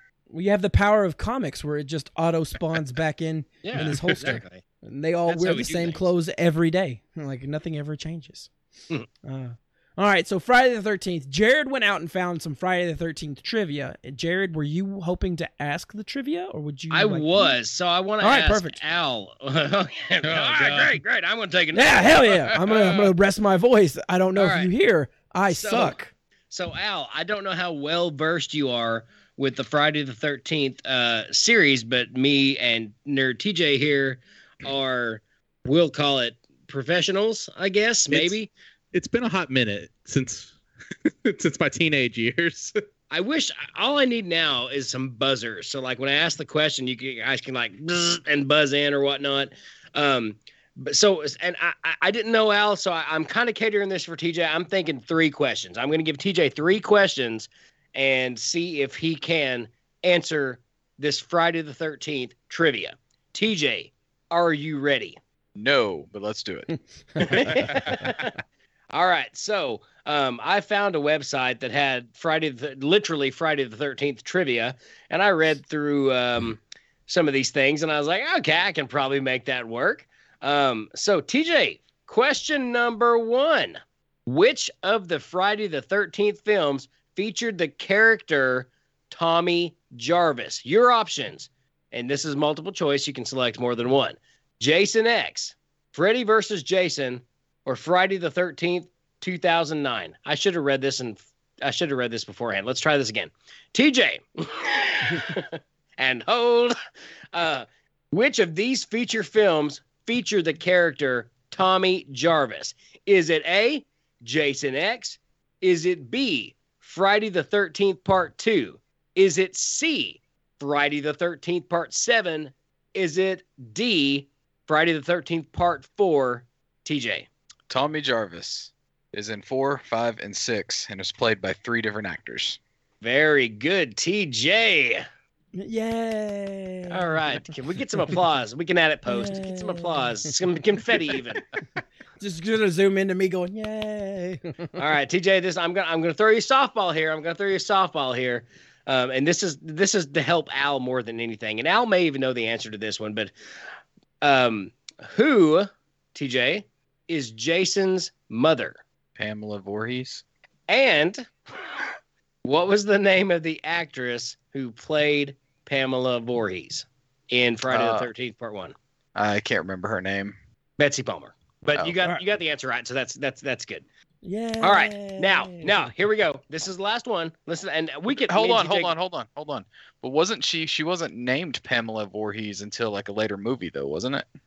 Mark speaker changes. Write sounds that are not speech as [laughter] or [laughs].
Speaker 1: We have the power of comics where it just auto spawns [laughs] back in,
Speaker 2: Yeah,
Speaker 1: in his holster.
Speaker 2: exactly.
Speaker 1: And they all
Speaker 2: That's
Speaker 1: wear
Speaker 2: how
Speaker 1: the
Speaker 2: we
Speaker 1: same
Speaker 2: things.
Speaker 1: clothes every day. Like nothing ever changes.
Speaker 2: Hmm.
Speaker 1: uh, all right, so Friday the 13th. Jared went out and found some Friday the 13th trivia. Jared, were you hoping to ask the trivia or would you?
Speaker 2: I
Speaker 1: like-
Speaker 2: was. So I want to
Speaker 1: All right,
Speaker 2: ask
Speaker 1: perfect.
Speaker 2: Al. [laughs] All right,
Speaker 3: God.
Speaker 2: great, great. I'm going to take it.
Speaker 1: Yeah, hell yeah. [laughs] I'm going to I'm going to rest my voice. I don't know
Speaker 2: All
Speaker 1: if
Speaker 2: right.
Speaker 1: you hear. I
Speaker 2: So-
Speaker 1: suck.
Speaker 2: So Al, I don't know how well versed you are with the Friday the Thirteenth uh, series, but me and Nerd TJ here are, we'll call it professionals, I guess, maybe.
Speaker 3: it's been a hot minute since [laughs] since my teenage years. [laughs]
Speaker 2: I wish all I need now is some buzzers. So like when I ask the question, you guys can like buzz [laughs] and buzz in or whatnot. Um, but so and I I- I didn't know Al, so I, I'm kind of catering this for TJ. I'm thinking three questions. I'm going to give TJ three questions and see if he can answer this Friday the 13th trivia. TJ, are you ready?
Speaker 4: No, but let's do it.
Speaker 2: All right. So um, I found a website that had Friday, the, literally Friday the 13th trivia. And I read through um, some of these things and I was like, okay, I can probably make that work. Um, so, TJ, question number one Which of the Friday the 13th films featured the character Tommy Jarvis? Your options, and this is multiple choice, you can select more than one Jason X, Freddy versus Jason, or Friday the 13th, 2009. I should have read this and I should have read this beforehand. Let's try this again. TJ. [laughs] and hold. Uh, which of these feature films feature the character Tommy Jarvis? Is it A, Jason X? Is it B, Friday the 13th Part 2? Is it C, Friday the 13th Part 7? Is it D, Friday the 13th Part 4? TJ.
Speaker 4: Tommy Jarvis is in four, five, and six, and is played by three different actors.
Speaker 2: Very good, TJ.
Speaker 1: Yay!
Speaker 2: All right. Can we get some applause? We can add it post. Get some applause. Some confetti even. [laughs]
Speaker 1: Just gonna zoom into me going, yay! [laughs]
Speaker 2: All right, TJ, this I'm gonna I'm gonna throw you a softball here. I'm gonna throw you a softball here. Um, and this is this is to help Al more than anything. And Al may even know the answer to this one, but um who, TJ, is Jason's mother?
Speaker 4: Pamela Voorhees.
Speaker 2: And what was the name of the actress who played Pamela Voorhees in Friday
Speaker 4: Uh,
Speaker 2: the 13th, part one?
Speaker 4: I can't remember her name.
Speaker 2: Betsy Palmer. But
Speaker 4: Oh.
Speaker 2: you got
Speaker 1: Alright.
Speaker 2: you got the answer right, so that's that's that's good.
Speaker 1: Yeah.
Speaker 2: All right, now now here we go. This is the last one. Listen, and we can
Speaker 4: Hold on,
Speaker 2: TJ
Speaker 4: hold on, hold on, hold on. But wasn't she? She wasn't named Pamela Voorhees until like a later movie, though, wasn't it?